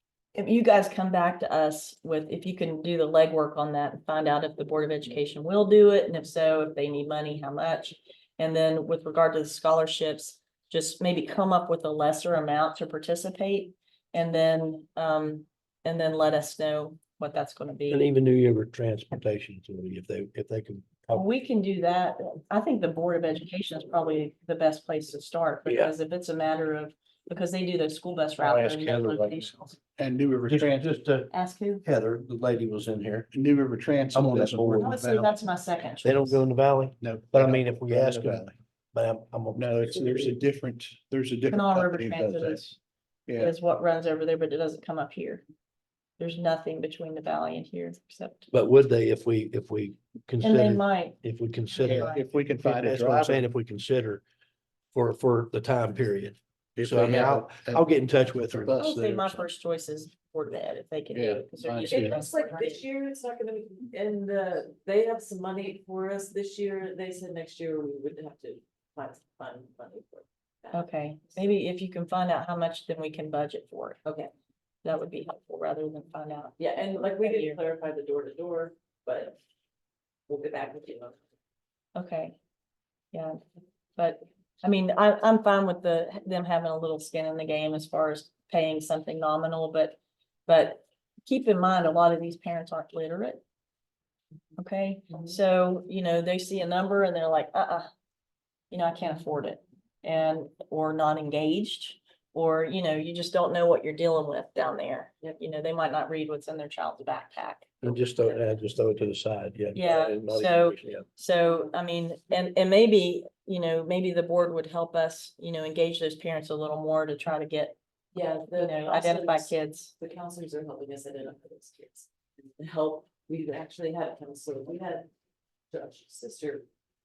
If you guys come back to us with, if you can do the legwork on that and find out if the Board of Education will do it, and if so, if they need money, how much? And then with regard to the scholarships, just maybe come up with a lesser amount to participate. And then, um, and then let us know what that's gonna be. And even New Year Transportation, Authority, if they, if they can. Well, We can do that. I think the Board of Education is probably the best place to start, Yeah. because if it's a matter of, because they do those school bus I'll routes. ask and those Heather right now. locations. And New River Just, Trans, just, uh, Ask who? Heather, the lady was in here. New River Trans. I'm on that board. No, Honestly, that's my second. They don't go in the valley, but I mean, if we ask them, No, but I'm, I'm. gonna- it's, there's a different, there's a different. Canal River company that does Transit is, that. Yeah, is what runs over there, but it doesn't come up here. There's nothing between the valley and here except, But would they, if we, if we and they consider, might, if we Yeah, consider, if we can find a that's what I'm saying, driver. if we consider for, for the time period. if So I we mean, have I'll, a- I'll get in touch with her. Bus I would say there my or something. first choice is Board of Ed, if they can do Yeah, it. 'cause they're mine used to too. It it. looks like this year, it's not gonna be, and the, they have some money for us this year, they said next year we would have to find, find money for. that. Okay, maybe if you can find out how much, then we can budget for it. Okay. That would be helpful rather than find out. Yeah, and like we That year. didn't clarify the door to door, but we'll get back with you. on Okay. Yeah, but, I mean, I, I'm fine with the, them having a little skin in the game as far as paying something nominal, but, but keep in mind, a lot of these parents aren't literate. Okay, Mhm. so, you know, they see a number and they're like, uh-uh, you know, I can't afford it. And, or not engaged, or, you know, you just don't know what you're dealing with down there. Yep. You know, they might not read what's in their child's backpack. And just throw, yeah, just throw it to the side, yeah. Yeah, And not even- so- yeah. So, I mean, and, and maybe, you know, maybe the board would help us, you know, engage those parents a little more to try to get, that. Yeah, you the. know, identify counselors- kids. The counselors are helping us identify those kids. and Help, we've actually had a counselor, we had Josh's sister